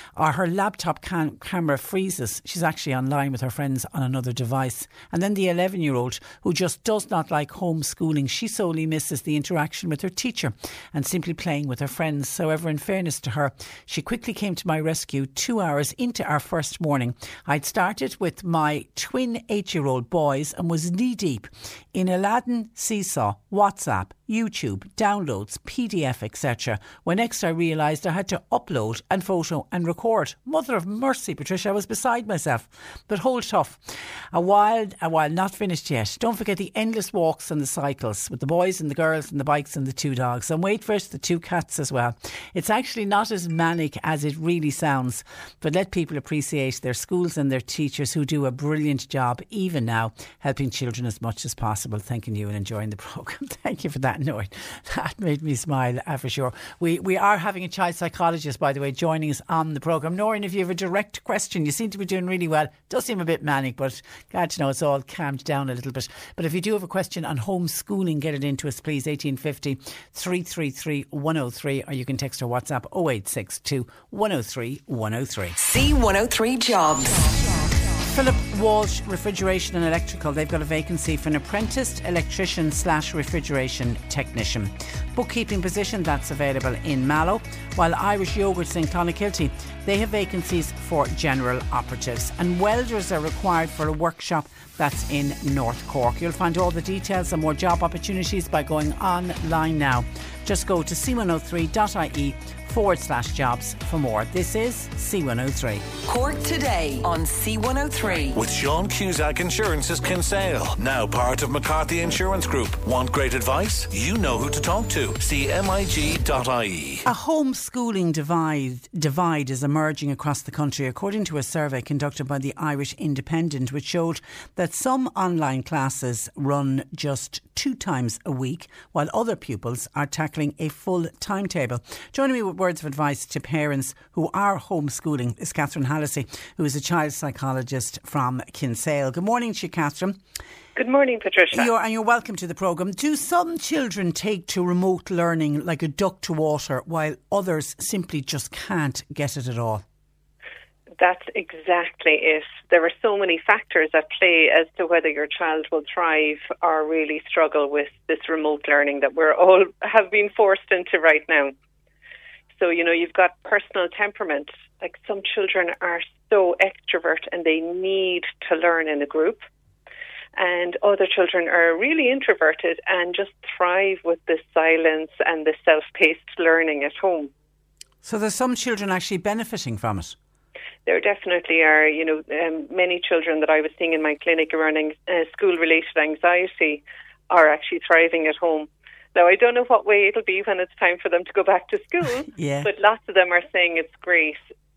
or her laptop cam- camera freezes. She's actually online with her friends on another device. And then the 11 year old who just does not like homeschooling, she solely misses the interaction with her teacher and simply playing with her friends. However, in fairness to her, she quickly came to my rescue two hours into our first morning. I'd started with my twin eight year old boys and was knee deep in Aladdin, Seesaw, WhatsApp, YouTube, downloads, PDF, etc. When next I realised I had to upload and photo and record. Mother of mercy, Patricia, I was beside myself. But hold tough. A while, a while not finished yet. Don't forget the endless walks and the cycles with the boys and the girls and the bikes and the two dogs. And wait for it, the two cats as well. It's actually not as manic as it really sounds. But let people appreciate their schools and their teachers who do a brilliant job, even now, helping children as much as possible. Thanking you and enjoying the programme. Thank you for that, Noreen. That made me smile uh, for sure. We we are having a child psychologist, by the way, joining us on the programme. Noreen, if you have a direct question, you seem to be doing really well. Does seem a bit manic, but glad to know it's all calmed down a little bit. But if you do have a question on homeschooling, get it into us, please. 1850 333 103, or you can text or WhatsApp 0862 103 103. C103 Jobs. Philip Walsh Refrigeration and Electrical. They've got a vacancy for an apprenticed electrician slash refrigeration technician. Bookkeeping position that's available in Mallow, while Irish Yogurts in Clonakilty, they have vacancies for general operatives. And welders are required for a workshop that's in North Cork. You'll find all the details and more job opportunities by going online now. Just go to c103.ie forward slash jobs for more. This is C103. Cork today on C103. With Sean Cusack Insurance's Kinsale, now part of McCarthy Insurance Group. Want great advice? You know who to talk to. CMIG.ie. A homeschooling divide, divide is emerging across the country, according to a survey conducted by the Irish Independent, which showed that some online classes run just two times a week, while other pupils are tackling a full timetable. Joining me with words of advice to parents who are homeschooling is Catherine Hallissey, who is a child psychologist from Kinsale. Good morning to you, Catherine. Good morning, Patricia. You're, and you're welcome to the programme. Do some children take to remote learning like a duck to water, while others simply just can't get it at all? That's exactly it. There are so many factors at play as to whether your child will thrive or really struggle with this remote learning that we're all have been forced into right now. So, you know, you've got personal temperament. Like some children are so extrovert and they need to learn in a group. And other children are really introverted and just thrive with the silence and the self paced learning at home. So there's some children actually benefiting from it. There definitely are, you know, um, many children that I was seeing in my clinic around uh, school related anxiety are actually thriving at home Now, I don't know what way it'll be when it's time for them to go back to school, yeah. but lots of them are saying it's great.